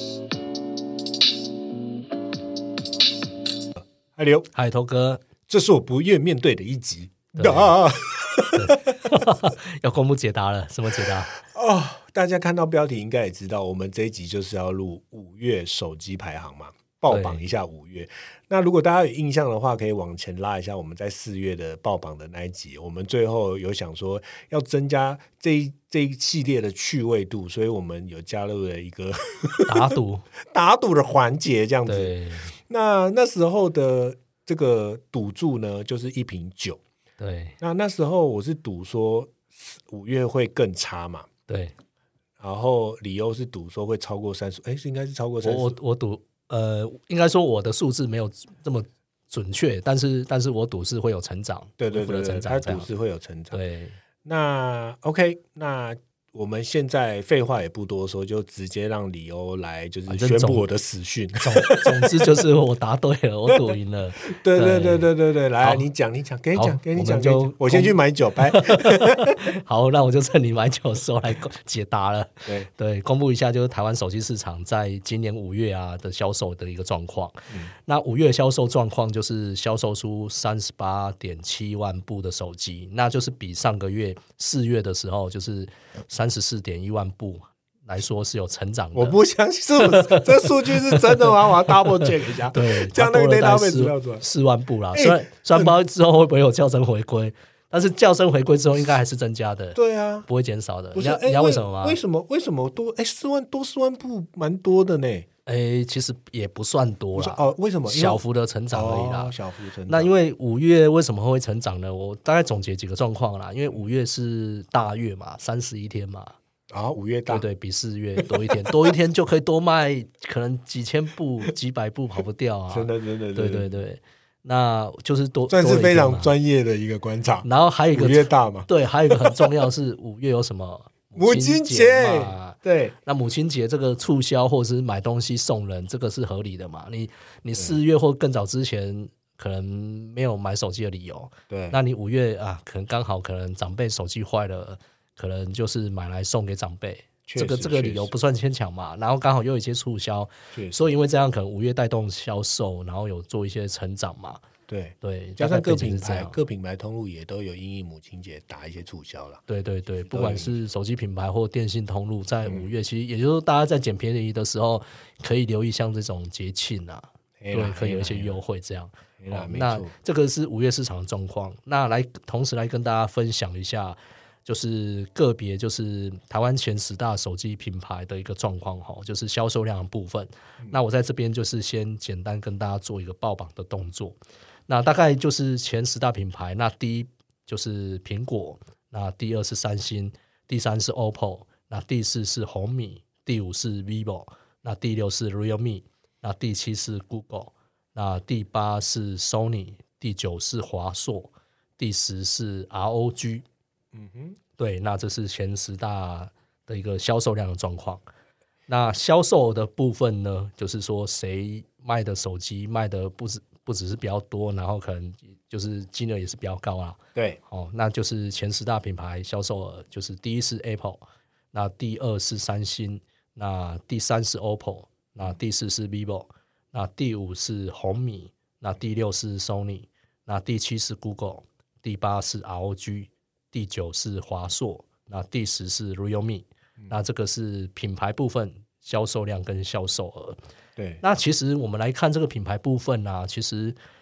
哎刘，嗨，头哥，这是我不愿面对的一集对啊要公布解答了，什么解答？哦！大家看到标题应该也知道，我们这一集就是要录五月手机排行嘛，爆榜一下五月。那如果大家有印象的话，可以往前拉一下，我们在四月的爆榜的那一集，我们最后有想说要增加这一这一系列的趣味度，所以我们有加入了一个打赌，打赌的环节，这样子。对那那时候的这个赌注呢，就是一瓶酒。对那那时候我是赌说五月会更差嘛，对，然后理由是赌说会超过三十，哎，是应该是超过我三我十。我赌，呃，应该说我的数字没有这么准确，但是但是我赌是会有成长，对对恢复对的对，成他长这赌样。是会有成长。对那 OK，那我们现在废话也不多说，就直接让理由来就是反正宣布总我的死 讯。总总之就是我答对了，我赌赢了。对对对对对对对，来好你讲你讲，给你好讲给你我讲，们给你就讲我先去买酒拜。好，那我就趁你买酒的时候来公解答了。对， 对，公布一下，就是台湾手机市场在今年五月啊的销售的一个状况。嗯那五月销售状况就是销售出三十八点七万部的手机，那就是比上个月四月的时候就是三十四点一万部来说是有成长的。我不相信是不是这数据是真的吗？我要 double check 一下。对，这样那个 database 四不要做四万部啦。哎虽然虽然不知道之后会不会有叫声回归，但是叫声回归之后应该还是增加的，对啊，不会减少的。不你是知道你哎知道为什么吗？为什么为什么多哎四万多四万部蛮多的呢？诶，哎其实也不算多我说啦，哦，为什么因为啊小幅的成长而已啦哦、。小幅成长。那因为五月为什么会成长呢？我大概总结几个状况啦，因为五月是大月嘛，三十一天嘛，啊，五月对大，对，比四月多一天，多一天就可以多卖可能几千部、几百部跑不掉 啊。真的真的对对对，那就是多算多是了一非天常嘛专业的一个观察。然后还有一五月个大 嘛，对，还有一个很重要是五月有什 么母亲亲节嘛。对那母亲节这个促销或者是买东西送人，这个是合理的嘛？你你四月或更早之前可能没有买手机的理由，对那你五月啊，可能刚好可能长辈手机坏了，可能就是买来送给长辈，确这个实这个理确由实不算牵强嘛。然后刚好又有一些促销，确实所以因为这样可能五月带动销售，然后有做一些成长嘛。对，对，加大概上各背景品是这牌样各品牌通路也都有因应母亲节打一些促销了。对对对，不都管有是手机品牌或电信通路，在嗯五月其实也就是说，大家在捡便宜的时候，可以留意像这种节庆啊，对对，可以有一些用。优惠这样。嘿啦哦没那错，这个是五月市场的状况。那来，同时来跟大家分享一下，就是个别就是台湾前十大手机品牌的一个状况哈，就是销售量的部分。嗯那我在这边就是先简单跟大家做一个报榜的动作。那大概就是前十大品牌，那第一就是苹果，那第二是三星，第三是 OPPO，那第四是红米，第五是 vivo，那第六是 realme，那第七是 Google，那第八是 Sony，第九是华硕，第十是 ROG。嗯哼，对，那这是前十大的一个销售量的状况。那销售的部分呢，就是说谁卖的手机卖的不止不只是比较多，然后可能就是金额也是比较高啊。对，哦，那就是前十大品牌销售额，就是第一是 Apple，那第二是三星，那第三是 OPPO，那第四是 vivo，那第五是红米，那第六是 Sony，那第七是 Google，第八是 ROG，第九是华硕，那第十是 realme，那这个是品牌部分销售量跟销售额。对，那其实我们来看这个品牌部分啊，其实